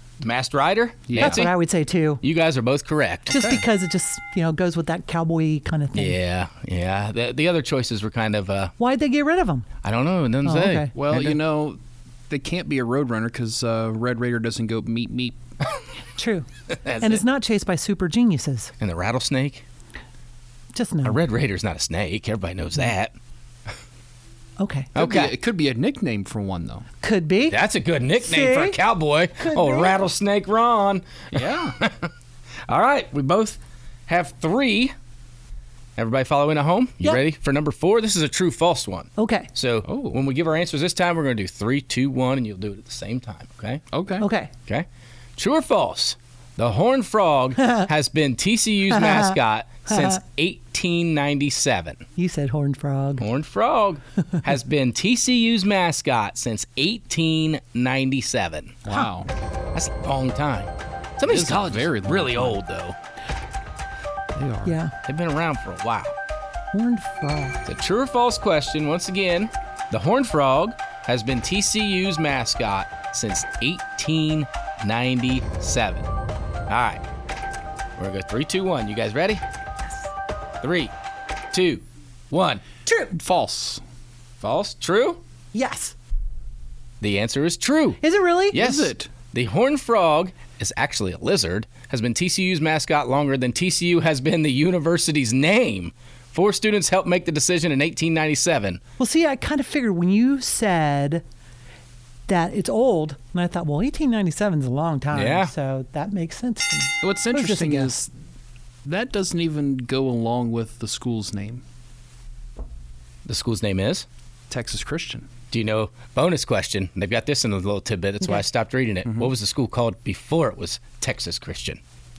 The Masked Rider? Yeah. That's Nancy? what I would say too. you guys are both correct. Just because it just you know goes with that cowboy kind of thing. yeah, yeah. The, the other choices were kind of, uh, Why'd they get rid of him? I don't know, it doesn't Oh, say. okay. Well, you know, they can't be a roadrunner because uh, Red Raider doesn't go meep meep. True. and it's not chased by super geniuses. And the Rattlesnake? Just no. A red raider's not a snake. Everybody knows that. okay. Could be- Okay. it could be a nickname for one, though. Could be. That's a good nickname for a See? cowboy. oh, be. Rattlesnake Ron. Yeah. All right, we both have three. Everybody following at home? You Yep. ready for number four? This is a true false one. okay. So Oh. when we give our answers this time, we're going to do three, two, one, and you'll do it at the same time, okay? okay. Okay. Okay. True or false? The horned frog has been TCU's mascot since 1897. You said horned frog. Horned Frog has been TCU's mascot since 1897. Wow. That's a long time. Some of these This is a colleges very are long really time. old, though. They are. Yeah. They've been around for a while. Horned frog. It's a true or false question. Once again, the Horned Frog has been TCU's mascot since 1897. All right. We're going to go three, two, one. You guys ready? Three, two, one. True. False. False? True? Yes. The answer is true. Is it really? Yes. Is it? The horned frog is actually a lizard, has been TCU's mascot longer than TCU has been the university's name. Four students helped make the decision in 1897. Well, see, I kind of figured when you said that it's old, and I thought, well, 1897 is a long time. Yeah. So that makes sense to me. What's It was just a interesting guess. is that doesn't even go along with the school's name, The school's name is? Texas Christian. Do you know? Bonus question. They've got Mm-hmm. this in a little tidbit. That's why I stopped reading it. What was the school called before it was Texas Christian?